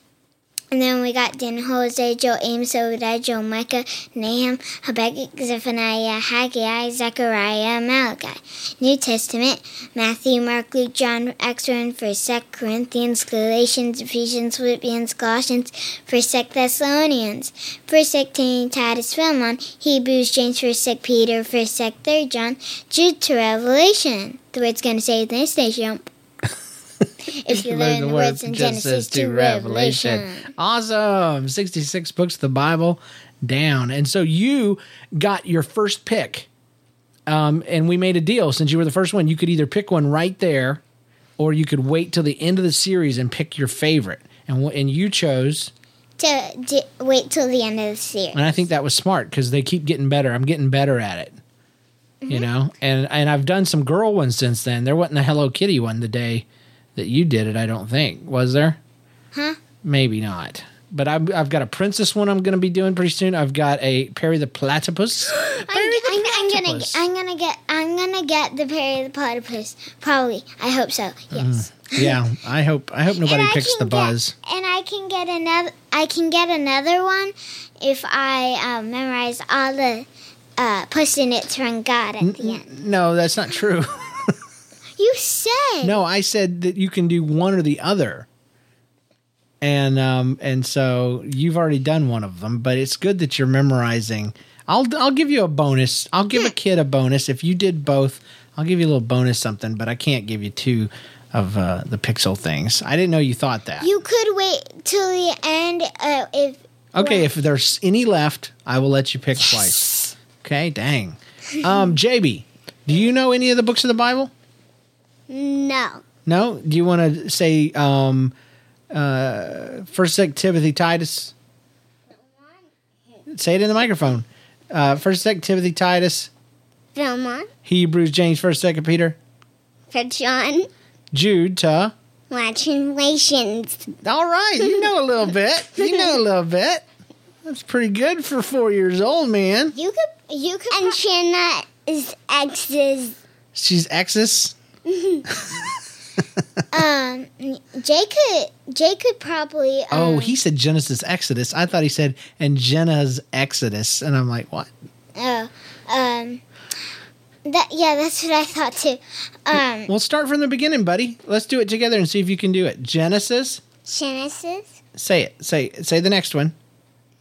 And then we got Dan, Jose, Joel, Amos, Obadiah, Joel, Micah, Nahum, Habakkuk, Zephaniah, Haggai, Zechariah, Malachi. New Testament, Matthew, Mark, Luke, John, Acts, and 1 Corinthians, Galatians, Ephesians, Philippians, Colossians, 1 Thessalonians, 1 Timothy, Titus, Philemon, Hebrews, James, 1 Peter, 1 3 John, Jude to Revelation. The word's going to save the nation. if you learn the words in Genesis to Revelation. Awesome. 66 books of the Bible down. And so you got your first pick. Um, and we made a deal since you were the first one. You could either pick one right there or you could wait till the end of the series and pick your favorite. And, wh- and you chose, To, d wait till the end of the series. and I think that was smart because they keep getting better. I'm getting better at it, Mm-hmm. you know. And and I've done some girl ones since then. There wasn't a Hello Kitty one the day that you did it. I don't think was there. Huh? Maybe not. But I've, I've got a princess one I'm going to be doing pretty soon. I've got a Perry the Platypus. I'm, I'm, I'm gonna platypus. I'm gonna get I'm gonna get the Perry the platypus probably I hope so yes yeah, I hope I hope Mm-hmm. nobody I picks can get- the buzz. and I can get another I can get another one if I um, memorize all the uh, puss in it's from God at the end No, that's not true. you said no, I said that you can do one or the other. And um and so you've already done one of them, but it's good that you're memorizing. I'll I'll give you a bonus. I'll give a kid a bonus if you did both. I'll give you a little bonus something, but I can't give you two of uh, the pixel things. I didn't know you thought that. you could wait till the end uh, if Okay, if there's any left, I will let you pick twice. Okay, dang. Um, JB, do you know any of the books of the Bible? no No. Do you want to say um, uh, First Timothy Titus? Say it in the microphone. Uh, First Timothy Titus, Velma, Hebrews, James, First Second Peter, for John, Jude. To congratulations. all right, you know a little bit. You know a little bit. That's pretty good for four years old, man. you could you could And Shanna is exes. She's Exes. um Jay could Jay could probably um, Oh, he said Genesis Exodus. I thought he said and Jenna's Exodus, and I'm like, what? oh um that yeah that's what I thought too um Well, start from the beginning, buddy. Let's do it together and see if you can do it. Genesis. Genesis, Say it. Say say the next one.